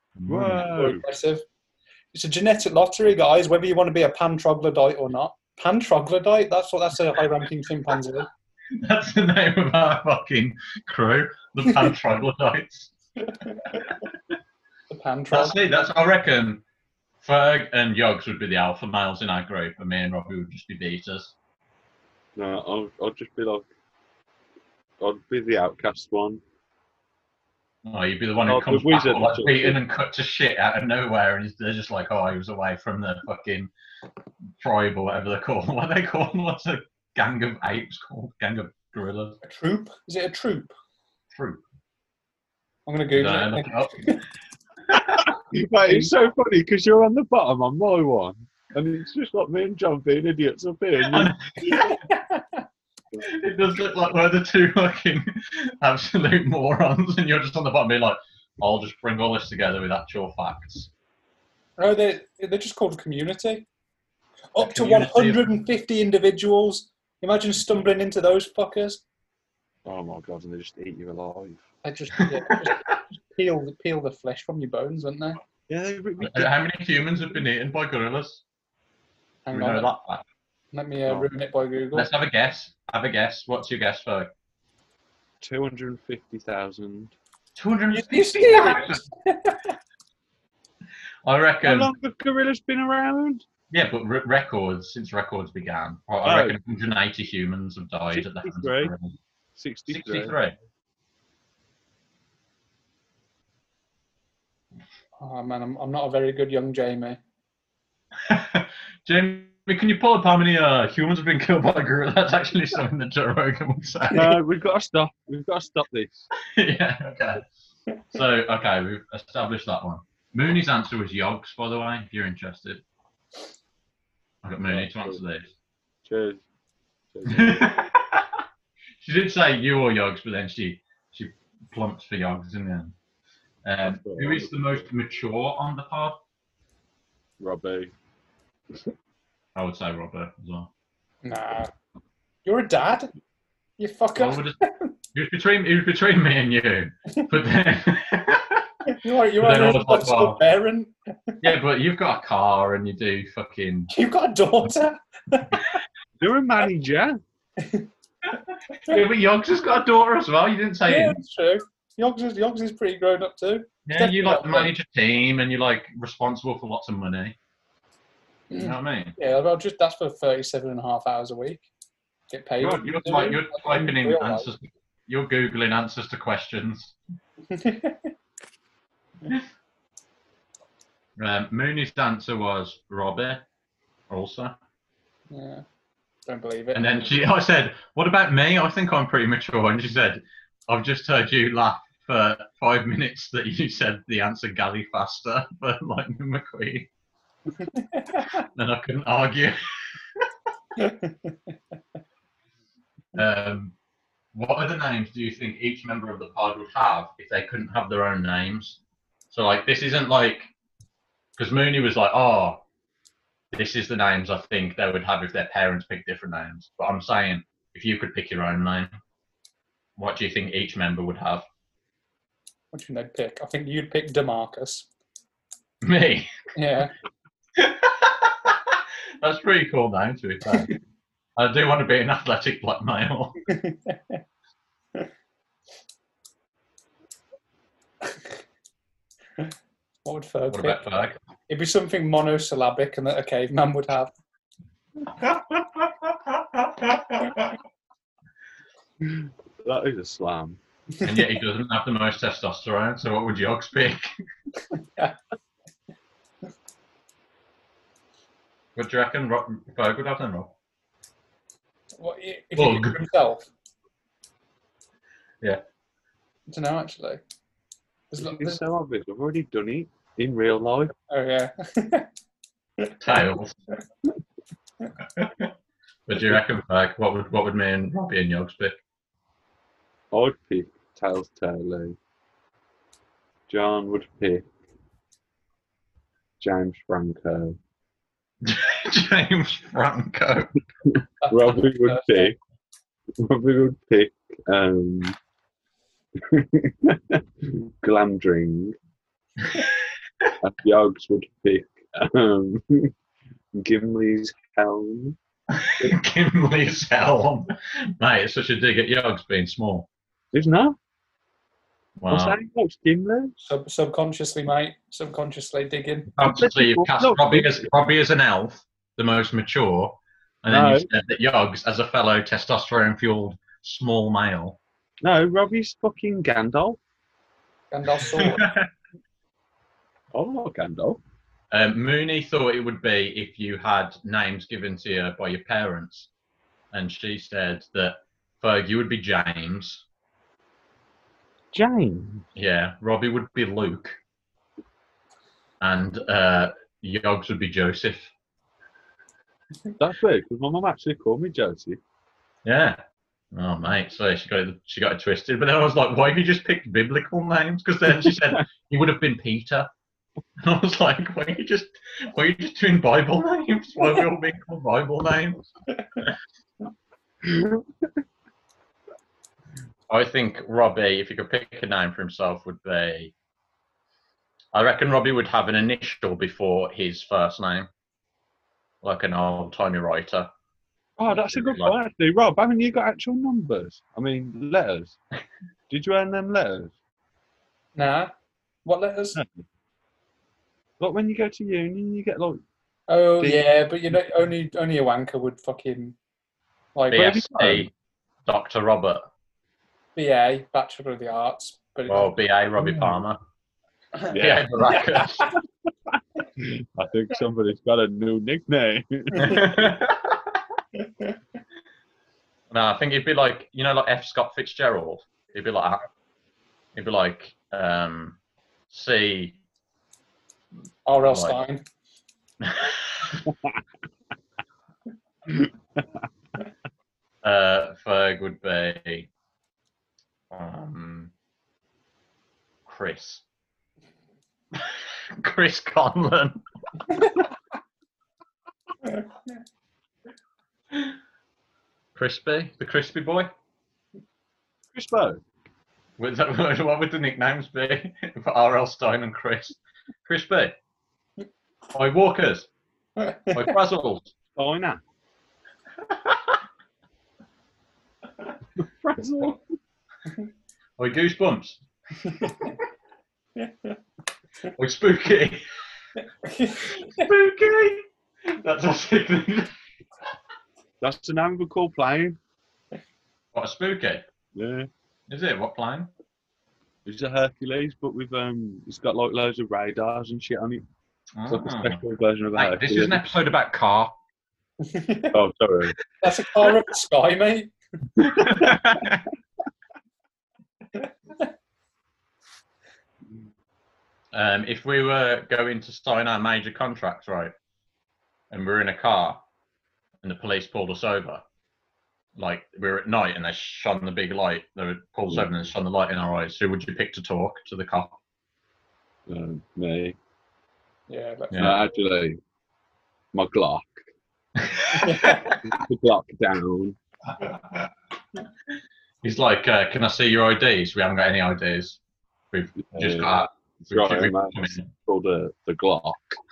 More Whoa. aggressive. Hmm. It's a genetic lottery, guys, whether you want to be a pan troglodyte or not. Pan troglodyte? That's what that's a high ranking chimpanzee. That's the name of our fucking crew, the Pan Troglodytes. The pan That's trog. it. That's I reckon. Ferg and Yogs would be the alpha males in our group, and me and Robbie would just be beaters. No, I'll, I'll just be like, I'd be the outcast one. Oh, you'd be the one who Oh, the comes back wizard. all, like, beaten and cut to shit out of nowhere, and he's- they're just like, "Oh, he was away from the fucking tribe or whatever they're called. What are they called? What's a gang of apes called? Gang of gorillas? A troop? Is it a troop? Troop? I'm going to Did Google I it. look it up? Mate, it's so funny because you're on the bottom on my one, and it's just like me and John being idiots up here. and you- it does look like we're the two fucking absolute morons, and you're just on the bottom being like, "I'll just bring all this together with actual facts." No, they're, they're just called a community. Up to community of- 150 individuals. Imagine stumbling into those fuckers. oh my god, and they just eat you alive. They just, yeah, just peel, peel the flesh from your bones, wouldn't they? Yeah, they rip me Uh, How many humans have been eaten by gorillas? Do Hang we know on. that fact? Let me uh, Oh. ruin it by Google. Let's have a guess. Have a guess. What's your guess, Ferg? 250,000. You 250,000. serious? I How reckon. long have gorillas been around? Yeah, but re- records since records began, I- Oh. I reckon 180 humans have died at the hands of 63. gorillas. 63. 63. Oh man, I'm, I'm not a very good young Jamie. Jamie, can you pull up how many uh, humans have been killed by gorillas? That's actually something that Joe Rogan would say. No, we've got to stop. We've got to stop this. yeah, okay. So, okay, we've established that one. Mooney's answer was yogs, by the way, if you're interested. I've got Mooney to answer Cheers. Cheers. this. she did say you or yogs, but then she she plumps for yogs in the end. Um, who is the most mature on the pod? Robbie. I would say Robert as well. Nah, you're a dad. You I fucker. would- It was between it was between me and you, but then You are you But are then a all the responsible football. parent. Yeah, but you've got a car and you do fucking. You've got a daughter. You're a manager. Yeah, but Yogs has got a daughter as well. You didn't say. Yeah, that's true. Yogs is, Yogs is pretty grown up too. Yeah, you like manage a team and you're like responsible for lots of money. You know Yeah, what I mean? well, just that's for 37 and a half hours a week. Get paid. You're, you're, like, you're typing in real life. answers. You're googling answers to questions. Um, Mooney's answer was Robbie, also, yeah, don't believe it. and then she. I said, "What about me? I think I'm pretty mature." And she said, "I've just heard you laugh." For five minutes, that you said the answer galley faster for Lightning McQueen, then I couldn't argue. Um, what other names do you think each member of the pod would have if they couldn't have their own names? So, like, this isn't like because Mooney was like, oh, this is the names I think they would have if their parents picked different names. But I'm saying if you could pick your own name, what do you think each member would have? what do you think they'd pick? I think you'd pick Demarcus. Me. Yeah. That's pretty cool name to be fair. I do want to be an athletic black male. What would Ferg What pick? about Ferg? It'd be something monosyllabic and that a caveman would have. That is a slam. and yet he doesn't have the most testosterone. So what would Yogs pick? what do you reckon Rob, Ferg would have then, Rob? What, i- if he did it Bug. himself? Yeah. I don't know actually. There's, lo- It's there's, so obvious. I've already done it in real life. oh yeah. Tails. what do you reckon, Ferg? What would what would me and Robbie and Yogs pick? I'd pick Tails Taylor. John would pick James Franco. James Franco. Robbie would pick. Robbie would pick. Um, Glamdring. and Yogs would pick um, Gimli's Helm. Gimli's helm. Mate, it's such a dig at Yogs being small. Isn't that? What's Wow. that? What's Gimli? Sub- subconsciously, mate. Subconsciously digging. Obviously, you've cast Look. Robbie, as, Robbie as an elf, the most mature, and then No. you said that Yogs as a fellow testosterone fueled small male. No, Robbie's fucking Gandalf. Gandalf sword. Oh, not Gandalf. Um, Mooney thought it would be if you had names given to you by your parents, and she said that Ferg, you would be James. James. Yeah, Robbie would be Luke, and uh, Yogs would be Joseph. That's weird, because my mum actually called me Josie. Yeah. Oh mate, so she got it, she got it twisted. But then I was like, why have you just picked biblical names? Because then she said you would have been Peter. And I was like, why are you just why are you just doing Bible names? Why are we all being called Bible names? Oh, I think Robbie, if he could pick a name for himself, would be. I reckon Robbie would have an initial before his first name, like an old timey writer. Oh, that's a good point, actually. Rob, haven't you got actual numbers? I mean, letters. Did you earn them letters? nah. What letters? Like when you go to uni, you get like. Oh Big- yeah, but you know, only only a wanker would fucking like Big- BSc, Dr. E, Robert. BA, Bachelor of the Arts. But it- Well, BA Robbie Hmm. Palmer. Yeah. BA Baracus. I think somebody's got a new nickname. no, I think it'd be like you know, like F. Scott Fitzgerald. It'd be like it'd be like um, C. R.L. Right. Stein. uh, Ferg would be um, Chris. Chris Conlon. Crispy, the crispy boy. Crispo. Would that, what would the nicknames be for R.L. Stein and Chris? Crispy. Oi Walkers. Oi Frazzles. Oh, nah. Frazzle. Oi Goosebumps. Oi Spooky. Spooky. That's a sickness. That's the name of a cool plane. What a spooky. Yeah. Is it? What plane? It's a Hercules, but with um, it's got like loads of radars and shit on it. It's like a Ah. special version of a Hey, this is Hercules. an episode about car. Oh, sorry. That's a car of the sky, mate. um, if we were going to sign our major contracts, right, and we're in a car, and the police pulled us over, like we were at night and they shone the big light, they pulled us over and shone the light in our eyes. Who would you pick to talk to the cop? Um, me. Yeah, but Yeah. No, actually, my Glock. The Glock down. He's like, uh, "Can I see your IDs? We haven't got any IDs. We've just Uh, got our It's right, we, mate. It's called the, the Glock.